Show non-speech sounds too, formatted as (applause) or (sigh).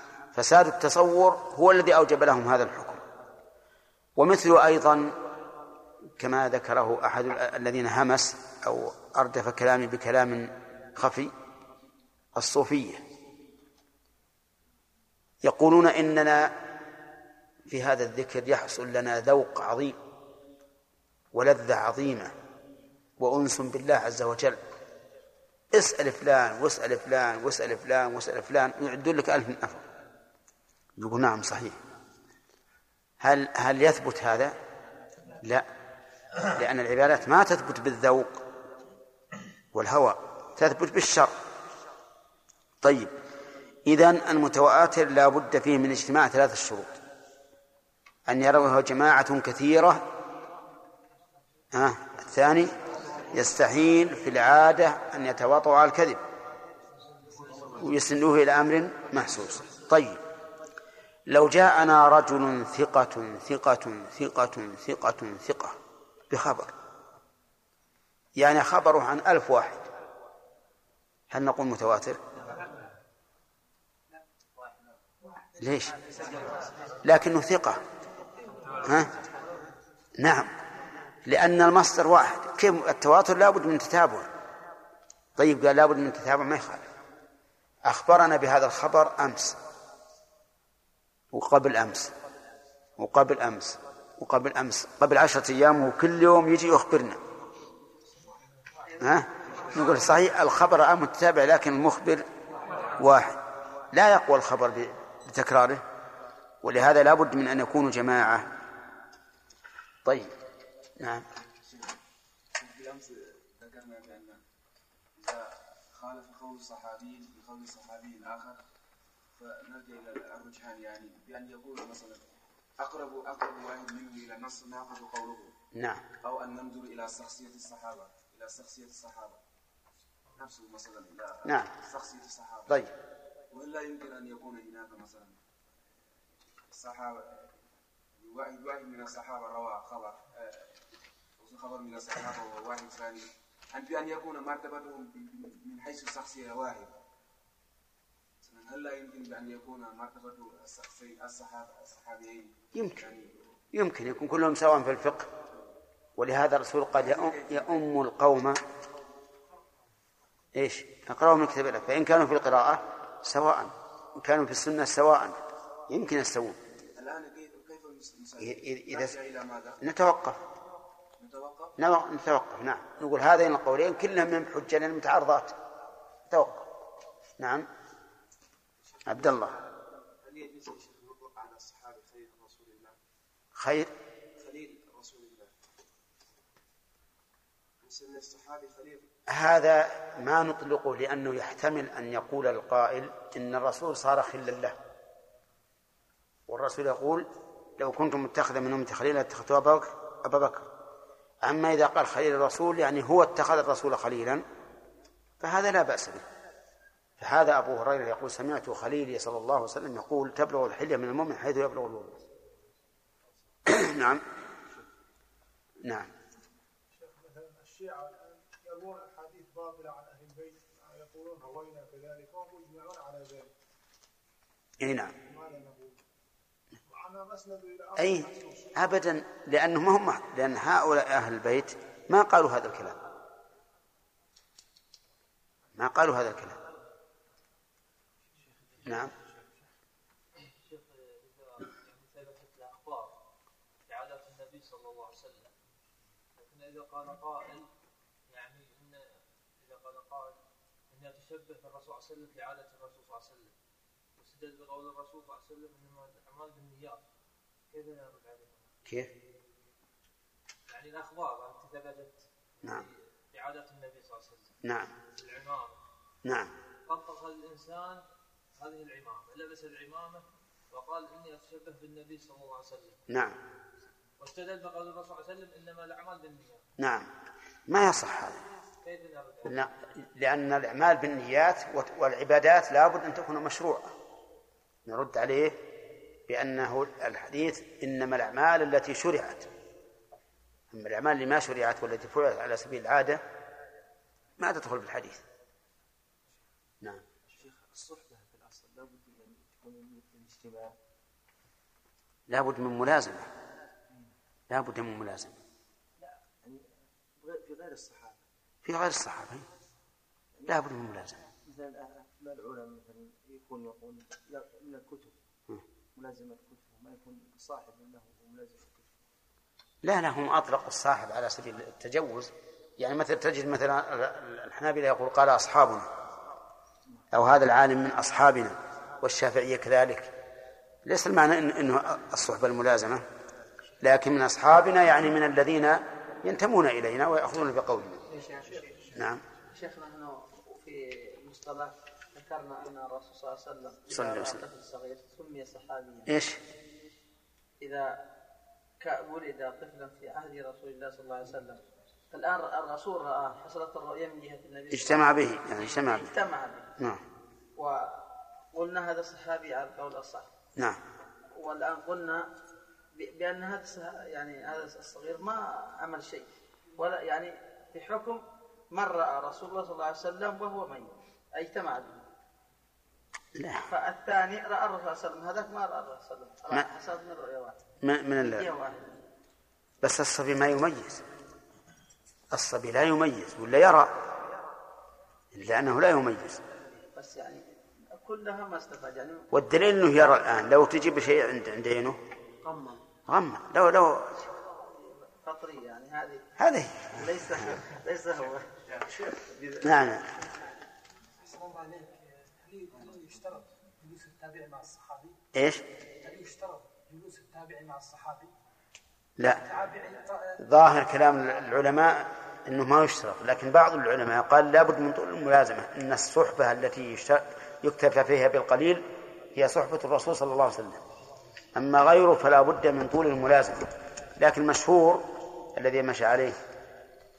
فساد التصور هو الذي أوجب لهم هذا الحكم. ومثل أيضا كما ذكره أحد الذين همس أو أردف كلامي بكلام خفي الصوفية. يقولون إننا في هذا الذكر يحصل لنا ذوق عظيم ولذة عظيمة وأنس بالله عز وجل. اسأل فلان واسأل فلان واسأل فلان واسأل فلان يعدون لك ألف نفر. يقول نعم صحيح. هل هل يثبت هذا؟ لا لأن العبادات ما تثبت بالذوق والهوى تثبت بالشر. طيب. إذا المتواتر لا بد فيه من اجتماع ثلاث الشروط أن يروه جماعة كثيرة. ها الثاني يستحيل في العادة أن يتواطوا على الكذب. ويسنوه إلى أمر محسوس. طيب. لو جاءنا رجل ثقة ثقة ثقة ثقة ثقة بخبر. يعني خبره عن ألف واحد. هل نقول متواتر؟ ليش؟ لكنه ثقة. ها؟ نعم. لأن المصدر واحد. كيف؟ التواتر لابد من تتابع طيب قال لابد من تتابع ما يخالف. أخبرنا بهذا الخبر أمس. وقبل أمس. وقبل أمس. وقبل أمس. قبل عشرة أيام وكل يوم يجي يخبرنا. ها؟ نقول صحيح الخبر متتابع لكن المخبر واحد. لا يقوى الخبر بتكراره ولهذا لا بد من أن يكونوا جماعة. طيب نعم. ذكرنا بان اذا خالف قول صحابي بقول صحابي اخر فنرجع إلى الرجحان يعني بان يقول مثلا اقرب اقرب واحد منه إلى النص ناخذ قوله نعم. أو ان ننظر إلى شخصيه الصحابه إلى شخصيه الصحابه نفسه مثلا إلى نعم. شخصيه الصحابه طيب. ولا يمكن أن يكون هناك مثلا الصحابه واحد واحد من الصحابة روى خبر خبر من الصحابة وواحد ثاني. أن بأن يكون مرتبتهم من حيث الشخصية واحد؟ هل لا يمكن بأن يكون مرتبة الصحابة الصحابيين؟ يمكن. يعني يمكن يكون كلهم سواء في الفقه. ولهذا الرسول قال يؤم القوم. إيش؟ اقرأوا من كتاب الله فإن كانوا في القراءة سواء كانوا في السنة سواء يمكن يستوون. الآن كيف إذا إلى ماذا؟ نتوقف. نتوقف؟ نتوقف نعم. نقول هذين القولين كلهم من حجة لأن متعارضات توقف نعم. عبد الله. هل يجوز على الصحابة خير رسول الله؟ خير خليل رسول الله. نسمي الصحابي خليل هذا ما نطلقه لأنه يحتمل أن يقول القائل إن الرسول صار خلا له. والرسول يقول لو كنت متخذا من أمتي خليلا اتخذت أبا بكر. أما إذا قال خليل الرسول يعني هو اتخذ الرسول خليلا فهذا لا بأس به. فهذا أبو هريرة يقول سمعت خليلي صلى الله عليه وسلم يقول تبلغ الحلية من المؤمن حيث يبلغ الوضوء. (coughs) نعم. نعم. هوينا كذلك وهم يجمعون على ذلك. أي نعم. أي. ابدا لانهم هم لأن هؤلاء أهل البيت ما قالوا هذا الكلام. ما قالوا هذا الكلام. نعم. صلى الله عليه وسلم لكن إذا قال قائل يعني ان اذا قال قائل انها تشبه بالرسول صلى الله عليه وسلم في عاده الرسول صلى الله عليه وسلم. واستدل بقول الرسول صلى الله عليه وسلم انما الأعمال بالنيات. كيف نرد عليها؟ كيف؟ يعني الأخبار التي ثبتت نعم. في عادات النبي صلى الله عليه وسلم. نعم. العمامة. نعم. طبق الإنسان هذه العمامة. لبس العمامة وقال إني أتشبه بالنبي صلى الله عليه وسلم. نعم. واستدل بقول الرسول صلى الله عليه وسلم إنما الأعمال بالنيات. نعم. ما يصح هذا؟ لا- لأن الأعمال بالنيات والعبادات لابد أن تكون مشروعة. نرد عليه بأنه الحديث إنما الأعمال التي شرعت. أما الأعمال اللي ما شرعت والتي فعلت على سبيل العادة ما تدخل في الحديث. نعم. شيخ الصحبة في لابد أن تكون مثل الاجتماع لابد من ملازمة. لابد من ملازمة. غير- في غير الصحابة في غير الصحابة. لابد من ملازمة. مثلا أهل العلماء مثلا يكون يقول لا- من الكتب. ملازمة الكتب ما يكون صاحب له الكتب. لا لا هم أطلقوا الصاحب على سبيل التجوز. يعني مثلا تجد مثلا الحنابلة يقول قال أصحابنا أو هذا العالم من أصحابنا والشافعية كذلك. ليس المعنى إن إنه الصحبة الملازمة لكن من أصحابنا يعني من الذين ينتمون إلينا ويأخذون بقولنا. نعم. شيخنا نحن في المصطلح ذكرنا أن الرسول صلى الله عليه وسلم صلى الله عليه إذا وسلم. طفل صغير سمي صحابيا. إيش؟ إذا ك- ولد طفلا في عهد رسول الله صلى الله عليه وسلم. الآن الرسول رآه حصلت الرؤيا من جهة النبي اجتمع به يعني اجتمع به. اجتمع به. نعم. وقلنا هذا صحابي على القول الصح نعم. والآن قلنا ب- بأن هذا يعني هذا الصغير ما عمل شيء. ولا يعني في حكم من رأى رسول الله صلى الله عليه وسلم وهو ميت. اي اجتمع به. لا. فالثاني رأى الرسول صلى الله عليه وسلم. هذاك ما رأى الرسول صلى الله عليه وسلم. ما- من رؤيا واحدة من من رؤيا ال... واحدة. بس الصبي ما يميز. الصبي لا يميز ولا يرى. إلا أنه لا يميز. بس يعني كلها ما استفاد. يعني والدليل إنه يرى الآن. لو تجيب شيء عند عند عينه. قمه غمه لو لو فطريه يعني هذه. هذه. ليس ليس هو. نعم. أحسن الله عليك. هل يشترط جلوس التابع مع الصحابي؟ إيش؟ هل يشترط جلوس التابع مع الصحابي؟ لا. ظاهر كلام العلماء إنه ما يشترط لكن بعض العلماء قال لابد من طول الملازمة. إن الصحبة التي يكتفى فيها بالقليل هي صحبة الرسول صلى الله عليه وسلم. أما غيره فلا بد من طول الملازمة. لكن المشهور الذي مشى عليه